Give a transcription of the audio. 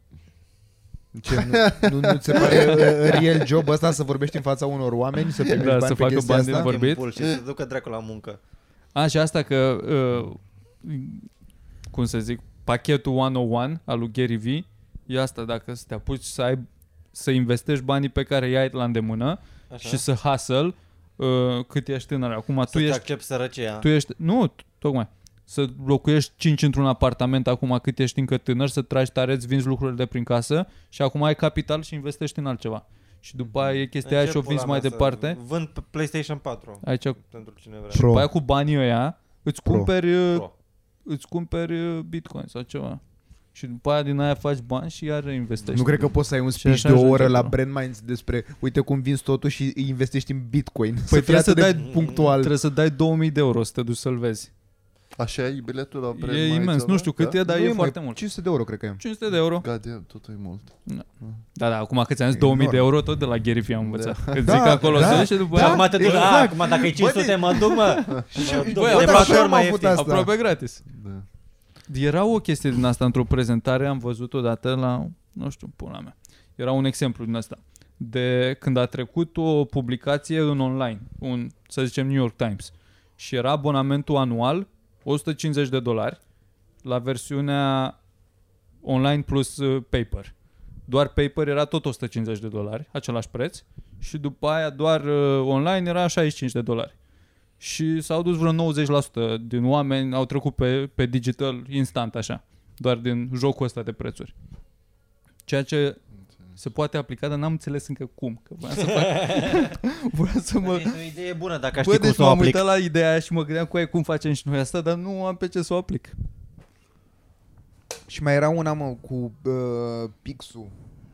Ce, nu, nu, nu ți se pare uh, real job ăsta să vorbești în fața unor oameni, să primești Da, bani să pe facă chestia bani din asta? vor- Vorbit? Timpul și să ducă dracu la muncă. A, și asta că, uh, cum să zic, pachetul 101 al lui Gary V e asta, dacă să te apuci să, ai, să investești banii pe care i-ai la îndemână Așa. Așa. și să hustle uh, cât ești tânăr. Acum tu să ești, accept sărăcia. tu ești, nu, tocmai, să locuiești 5 într-un apartament acum cât ești încă tânăr, să tragi tare, îți vinzi lucrurile de prin casă și acum ai capital și investești în altceva. Și după aia e chestia aia În și ce o pula vinzi mea mai să departe. Vând pe PlayStation 4 Aici pentru cine vrea. și Pro. după aia cu banii ăia îți Pro. cumperi uh, Pro. îți cumperi uh, bitcoin sau ceva. Și după aia din aia faci bani și iar reinvestești. Nu cred că poți să ai un speech așa de o ajunge oră la acolo. brand minds despre uite cum vinzi totul și îi investești în bitcoin. Păi trebuie să dai- punctual. Trebuie să dai 2000 de euro să te duci să-l vezi. Așa e biletul la Brand e Minds imens, ăla? nu știu cât da? e, dar Nu e, mai- foarte mult. 500 de euro cred că e. 500 de euro. God damn, totul e mult. Da, da, acum că ți-am zis E 2000 de enorm. euro, tot de la Gary Vee am învățat. Da. Îți Da, zic acolo da, da, și după Bă, aia acum te duci, exact. a, acum dacă e 500, mă duc, mă. Mă duc, De bă, patru așa ori m-am mai făcut ieftin. asta. aproape gratis. Da. Era o chestie din asta într-o prezentare, am văzut odată la, nu știu, pula mea. Era un exemplu din asta. De când a trecut o publicație în online, un, să zicem New York Times, și era abonamentul anual 150 de dolari la versiunea online plus uh, paper. Doar paper era tot 150 de dolari, același preț, și după aia doar uh, online era 65 de dolari. Și s-au dus vreo 90% din oameni, au trecut pe, pe digital instant așa. doar din jocul ăsta de prețuri. Ceea ce se poate aplica, dar n-am înțeles încă cum. Că voiam să fac... voiam să mă... E o idee bună dacă aș Bă, ști cum deci să o m-am aplic. uitat la ideea aia și mă gândeam cu aia cum facem și noi asta, dar nu am pe ce să o aplic. Și mai era una, mă, cu uh, pixul.